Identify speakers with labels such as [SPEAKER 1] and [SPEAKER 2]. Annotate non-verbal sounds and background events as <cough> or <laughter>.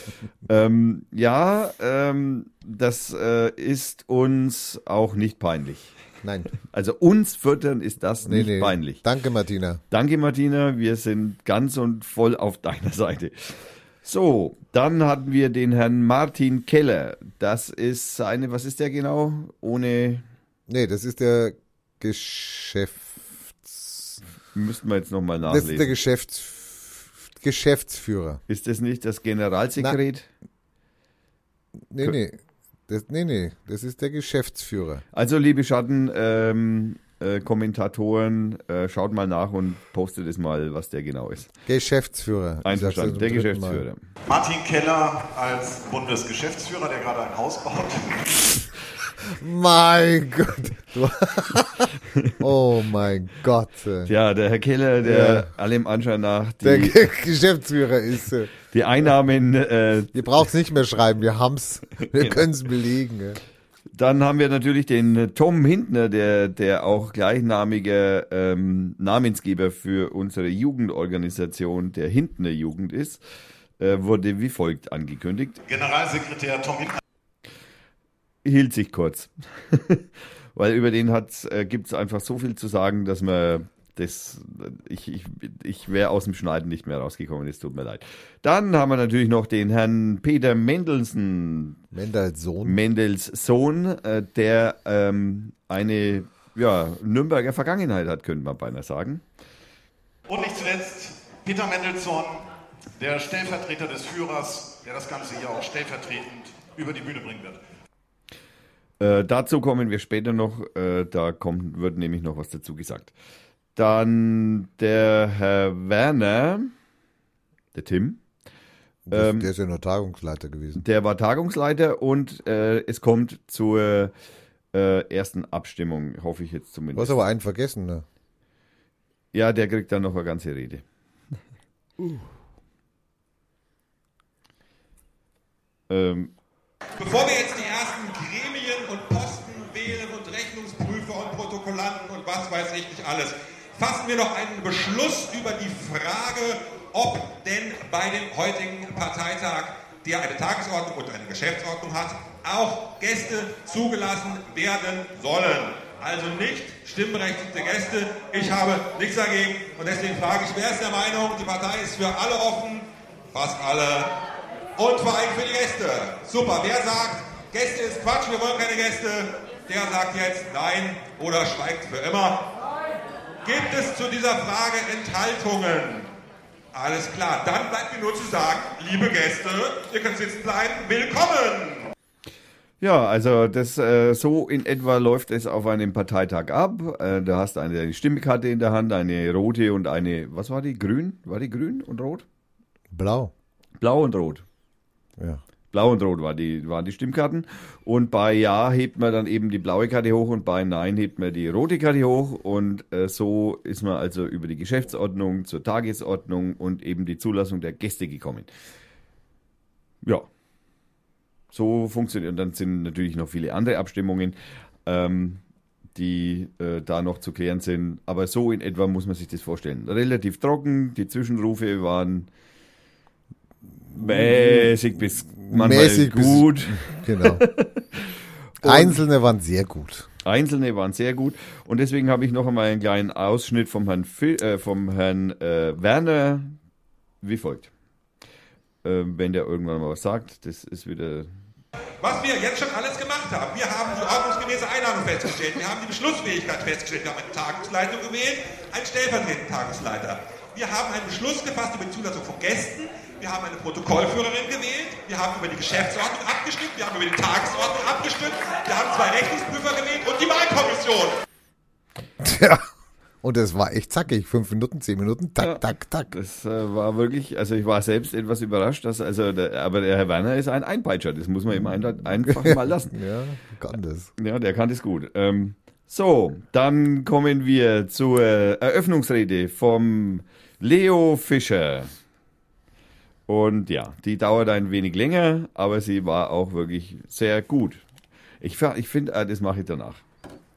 [SPEAKER 1] ähm, ja, ähm, das äh, ist uns auch nicht peinlich.
[SPEAKER 2] Nein.
[SPEAKER 1] Also uns füttern ist das
[SPEAKER 2] Nee,
[SPEAKER 1] nicht
[SPEAKER 2] nee.
[SPEAKER 1] peinlich.
[SPEAKER 2] Danke, Martina.
[SPEAKER 1] Danke, Martina. Wir sind ganz und voll auf deiner Seite. So, dann hatten wir den Herrn Martin Keller. Das ist seine, was ist der genau? Ohne,
[SPEAKER 2] Nee, das ist der Geschäfts...
[SPEAKER 1] müssten wir jetzt nochmal
[SPEAKER 2] Das ist der
[SPEAKER 1] nachlesen.
[SPEAKER 2] Geschäfts... Geschäftsführer.
[SPEAKER 1] Ist das nicht das Generalsekret?
[SPEAKER 2] Nee, nee. Das, nee, nee. Das ist der Geschäftsführer.
[SPEAKER 1] Also, liebe Schatten, ähm, äh, Kommentatoren, äh, schaut mal nach und postet es mal, was der genau ist.
[SPEAKER 2] Geschäftsführer.
[SPEAKER 1] Einverstanden, der
[SPEAKER 2] dritten Mal.
[SPEAKER 1] Geschäftsführer.
[SPEAKER 3] Martin Keller als Bundesgeschäftsführer, der gerade ein Haus baut.
[SPEAKER 2] Mein Gott. <laughs> Oh mein Gott.
[SPEAKER 1] Ja, der Herr Keller, der
[SPEAKER 2] Ja.
[SPEAKER 1] allem Anschein nach
[SPEAKER 2] Der
[SPEAKER 1] die,
[SPEAKER 2] Geschäftsführer ist. äh,
[SPEAKER 1] die Einnahmen äh,
[SPEAKER 2] Ihr braucht es nicht mehr schreiben, wir haben's. Wir können es belegen. ja.
[SPEAKER 1] Dann haben wir natürlich den äh, Tom Hintner, der, der auch gleichnamiger ähm, Namensgeber für unsere Jugendorganisation der Hintner Jugend ist, äh, wurde wie folgt angekündigt.
[SPEAKER 3] Generalsekretär Tom Hintner.
[SPEAKER 1] Hielt sich kurz. <laughs> Weil über den hat, äh, gibt es einfach so viel zu sagen, dass man das, ich, ich, ich wäre aus dem Schneiden nicht mehr rausgekommen, es tut mir leid. Dann haben wir natürlich noch den Herrn Peter Mendelsen,
[SPEAKER 2] Mendels Sohn.
[SPEAKER 1] Mendels Sohn, äh, der ähm, eine ja, Nürnberger Vergangenheit hat, könnte man beinahe sagen.
[SPEAKER 3] Und nicht zuletzt Peter Mendelssohn, der Stellvertreter des Führers, der das Ganze hier auch stellvertretend über die Bühne bringen wird.
[SPEAKER 1] Äh, dazu kommen wir später noch, äh, da kommt, wird nämlich noch was dazu gesagt. Dann der Herr Werner, der Tim,
[SPEAKER 2] Das,
[SPEAKER 1] ähm,
[SPEAKER 2] der ist ja nur Tagungsleiter gewesen.
[SPEAKER 1] der war Tagungsleiter und äh, es kommt zur äh, ersten Abstimmung, hoffe ich jetzt
[SPEAKER 2] Du
[SPEAKER 1] zumindest.
[SPEAKER 2] hast aber einen vergessen, ne?
[SPEAKER 1] Ja, der kriegt dann noch eine ganze Rede. <laughs> Ähm,
[SPEAKER 4] Bevor wir jetzt weiß ich nicht alles, fassen wir noch einen Beschluss über die Frage, ob denn bei dem heutigen Parteitag, der eine Tagesordnung und eine Geschäftsordnung hat, auch Gäste zugelassen werden sollen. Also nicht stimmberechtigte Gäste. Ich habe nichts dagegen und deswegen frage ich, wer ist der Meinung, die Partei ist für alle offen? Fast alle. Und vor allem für die Gäste. Super. Wer sagt, Gäste ist Quatsch, wir wollen keine Gäste, der sagt jetzt Nein oder schweigt für immer. Gibt es zu dieser Frage Enthaltungen? Alles klar. Dann bleibt mir nur zu sagen, liebe Gäste, ihr könnt sitzen bleiben. Willkommen!
[SPEAKER 1] Ja, also das äh, so in etwa läuft es auf einem Parteitag ab. Äh, da hast du eine Stimmkarte in der Hand, eine rote und eine, was war die? Grün? War die grün und rot?
[SPEAKER 2] Blau.
[SPEAKER 1] Blau und rot.
[SPEAKER 2] Ja.
[SPEAKER 1] Blau und Rot war die, waren die Stimmkarten. Und bei Ja hebt man dann eben die blaue Karte hoch und bei Nein hebt man die rote Karte hoch. Und äh, so ist man also über die Geschäftsordnung zur Tagesordnung und eben die Zulassung der Gäste gekommen. Ja. So funktioniert. Und dann sind natürlich noch viele andere Abstimmungen, ähm, die äh, da noch zu klären sind. Aber so in etwa muss man sich das vorstellen. Relativ trocken, die Zwischenrufe waren mäßig bis manchmal
[SPEAKER 2] Mäßig bis-
[SPEAKER 1] gut.
[SPEAKER 2] Genau. <laughs> Einzelne waren sehr gut.
[SPEAKER 1] Einzelne waren sehr gut. Und deswegen habe ich noch einmal einen kleinen Ausschnitt vom Herrn, Fi- äh, vom Herrn äh, Werner wie folgt. Äh, wenn der irgendwann mal was sagt, das ist wieder.
[SPEAKER 4] Was wir jetzt schon alles gemacht haben. Wir haben die ordnungsgemäße Einladung festgestellt. Wir haben die Beschlussfähigkeit festgestellt. Wir haben eine Tagesleitung gewählt, einen stellvertretenden Tagesleiter. Wir haben einen Beschluss gefasst über die Zulassung von Gästen. Wir haben eine Protokollführerin gewählt. Wir haben über die Geschäftsordnung abgestimmt. Wir haben über die Tagesordnung abgestimmt. Wir haben zwei Rechnungsprüfer gewählt und die Wahlkommission.
[SPEAKER 2] Tja. Und es war echt zackig. Fünf Minuten, zehn Minuten, tak,
[SPEAKER 1] Ja.
[SPEAKER 2] tak, tak.
[SPEAKER 1] Das äh, war wirklich, also ich war selbst etwas überrascht, dass, also der, aber der Herr Werner ist ein Einpeitscher, das muss man ihm ein, einfach mal lassen. <laughs>
[SPEAKER 2] Ja, kann das.
[SPEAKER 1] Ja, der kann das gut. Ähm, so, dann kommen wir zur Eröffnungsrede vom Leo Fischer. Und ja, die dauert ein wenig länger, aber sie war auch wirklich sehr gut. Ich, ich finde, äh, das mache ich danach.